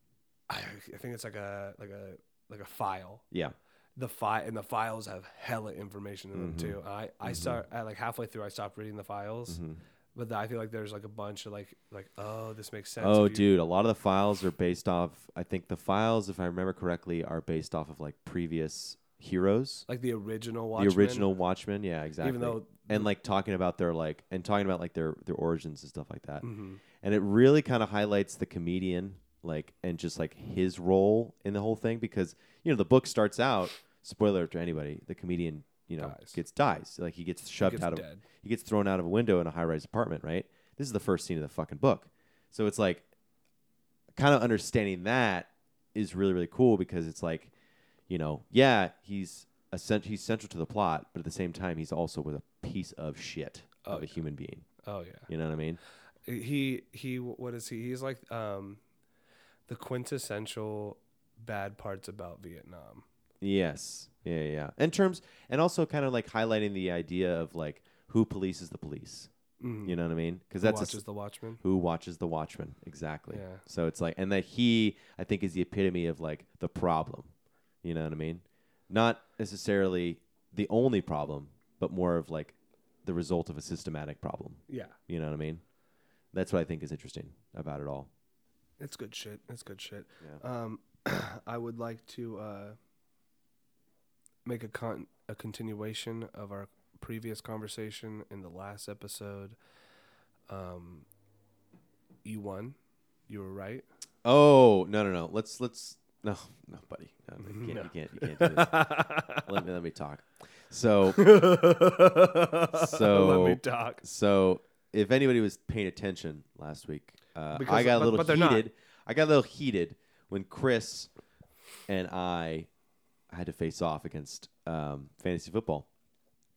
I, I think it's like a like a like a file Yeah. the file and the files have hella information in Mm-hmm. them too. I I start at like halfway through, I stopped reading the files, Mm-hmm. but I feel like there's like a bunch of like like oh this makes sense. Oh, if you- dude, a lot of the files are based off. I think the files, if I remember correctly, are based off of like previous heroes, like the original Watchmen. the original Watchmen. Yeah, exactly. though- and like talking about their like and talking about like their their origins and stuff like that. Mm-hmm. And it really kind of highlights the comedian like and just like his role in the whole thing because you know the book starts out spoiler to anybody the comedian you know Dies. gets dies like he gets shoved gets out of dead. he gets thrown out of a window in a high rise apartment right this is the first scene of the fucking book so it's like kind of understanding that is really really cool because it's like you know yeah he's a cent- he's central to the plot but at the same time he's also was a piece of shit of a human being Oh yeah. You know what I mean? He he. What is he? He's like um, the quintessential bad parts about Vietnam. Yes. Yeah, yeah. In terms, and also kind of like highlighting the idea of like who polices the police. You know what I mean? Because Mm-hmm. Who that's a s- watches the Watchmen. who watches the Watchmen exactly. Yeah. So it's like, and that he, I think, is the epitome of like the problem. You know what I mean? Not necessarily the only problem, but more of like the result of a systematic problem. Yeah, You know what I mean? That's what I think is interesting about it all. it's good shit. It's good shit. Yeah. Um, I would like to uh, make a con a continuation of our previous conversation in the last episode. Um, you won. You were right. Oh no no no! Let's let's no no buddy. No, no, you, can't, No. you can't you can't do this. let me let me talk. So Let me so talk. so if anybody was paying attention last week, uh, I Because- got a but- little but they're not. heated. I got a little heated when Chris and I had to face off against um, fantasy football